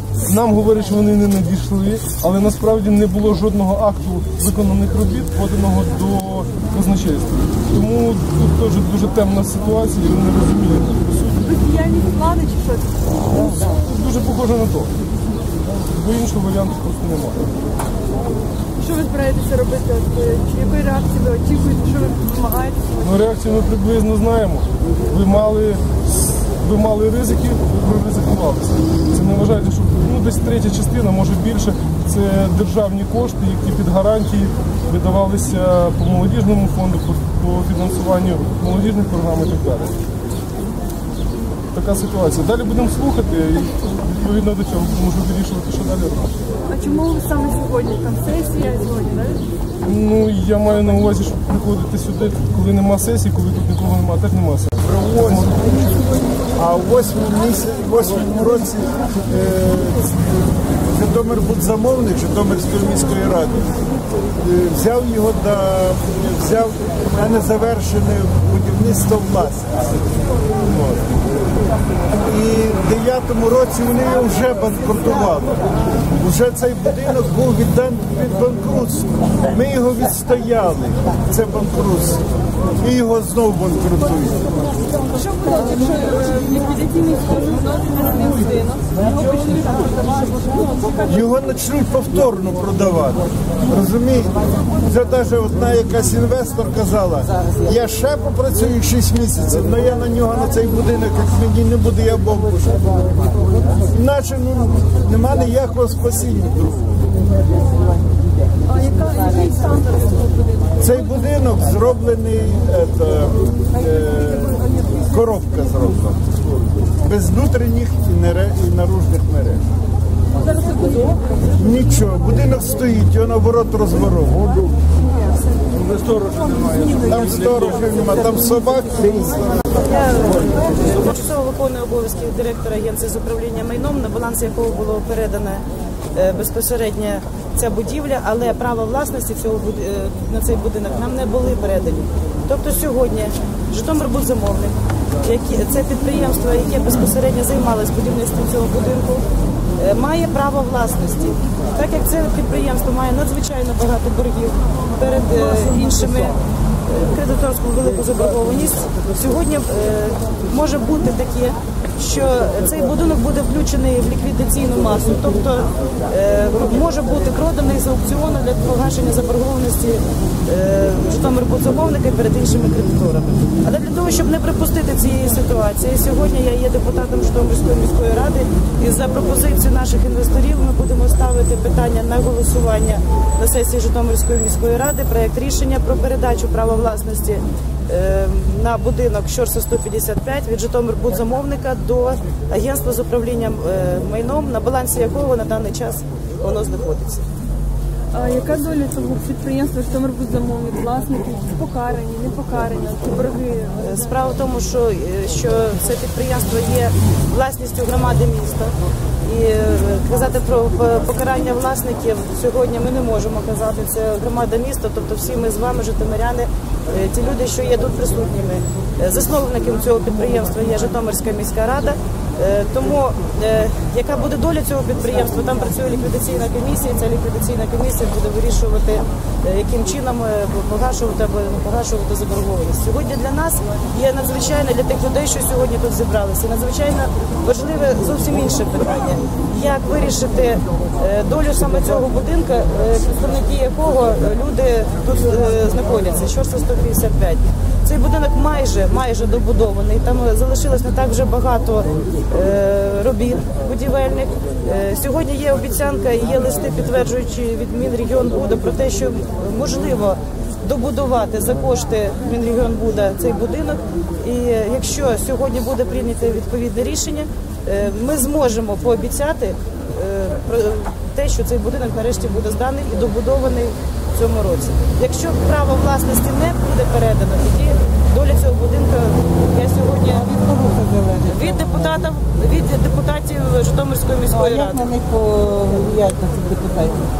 Нам говорять, що вони не надійшли, але насправді не було жодного акту виконаних робіт, поданого до казначейства. Тому тут теж дуже темна ситуація, і не розуміємо. Бездіяльність влади чи що це? Дуже похоже на то. Бо іншого варіанту просто немає. Що ви збираєтеся робити? Е, чи якої реакції ви очікуєте? Що ви вимагаєте? Ну, реакцію ми приблизно знаємо. Ви мали, ви мали ризики, ви ризикувалися. Це не вважайте, що ну, десь третя частина, може більше, це державні кошти, які під гарантії видавалися по молодіжному фонду, по фінансуванню молодіжних програм і так далі. Така ситуація. Далі будемо слухати і відповідно до цього можу вирішувати, що далі робити. А чому саме сьогодні? Там сесія сьогодні, так? Ну, я маю на увазі, щоб приходити сюди, коли нема сесії, коли тут нікого немає, так немає сесії. А в восьмому місяці, році е, Житомир був замовник Житомирської міської ради. Е, взяв його до взяв на незавершене будівництво власності. E 2009 році вони його вже банкрутували. Уже цей будинок був відданий під банкрутство. Ми його відстояли. Це банкрутство. І його знову банкрутують. Що буде, якщо ліквідаційний? Його почнуть повторно продавати. Розумієте? Це навіть одна якась інвестор казала, я ще попрацюю 6 місяців, але я на нього на цей будинок, як мені не буде, я Бог. Іначе ну, нема ніякого спасіння. Цей будинок зроблений, ето, е, коробка зроблена. Без внутрішніх і, і наружних мереж. Нічого, будинок стоїть, його наоборот розворовують. Там сторожів немає, там собак. Я тимчасово виконую обов'язки директора агенції з управління майном, на баланс якого було передано е, безпосередньо ця будівля, але право власності цього е, на цей будинок нам не були передані. Тобто сьогодні Житомир був замовник, це підприємство, яке безпосередньо займалось будівництвом цього будинку, має право власності. Так як це підприємство має надзвичайно багато боргів перед е, іншими кредиторську велику заборгованість. Сьогодні е, може бути таке, що цей будинок буде включений в ліквідаційну масу, тобто е, може бути проданий з аукціону для погашення заборгованості е, Житомирбудзамовника перед іншими кредиторами. Але для того, щоб не припустити цієї ситуації, сьогодні я є депутатом Житомирської міської ради, і за пропозицією наших інвесторів ми будемо ставити питання на голосування на сесії Житомирської міської ради проект рішення про передачу права власності на будинок Щорса 155 від Житомирбудзамовника до агентства з управлінням е, майном, на балансі якого на даний час воно знаходиться. А яка доля цього підприємства, що там замовник, власники, покарані, не покарані, ці борги? Е, Справа в тому, що, е, що це підприємство є власністю громади міста. І е, казати про покарання власників сьогодні ми не можемо казати. Це громада міста, тобто всі ми з вами, житомиряни, е, ті люди, що є тут присутніми. Е, Засновником цього підприємства є Житомирська міська рада. Е, Тому е, яка буде доля цього підприємства? Там працює ліквідаційна комісія. Ця ліквідаційна комісія буде вирішувати, е, яким чином погашувати або не погашувати заборгованість. Сьогодні для нас є надзвичайно для тих людей, що сьогодні тут зібралися. Надзвичайно важливе зовсім інше питання: як вирішити долю саме цього будинку, представники якого люди тут знаходяться. Щорса 155. Цей будинок майже майже добудований. Там залишилось не так вже багато е, робіт будівельних. Е, сьогодні є обіцянка є листи, підтверджуючи від Мінрегіонбуду про те, що можливо добудувати за кошти Мінрегіонбуда цей будинок. І е, якщо сьогодні буде прийнято відповідне рішення, ми зможемо пообіцяти про те, що цей будинок нарешті буде зданий і добудований в цьому році. Якщо право власності не буде передано, тоді доля цього будинку я сьогодні від депутатів від депутатів Житомирської А міської як ради. на них повлиять на цих депутатів?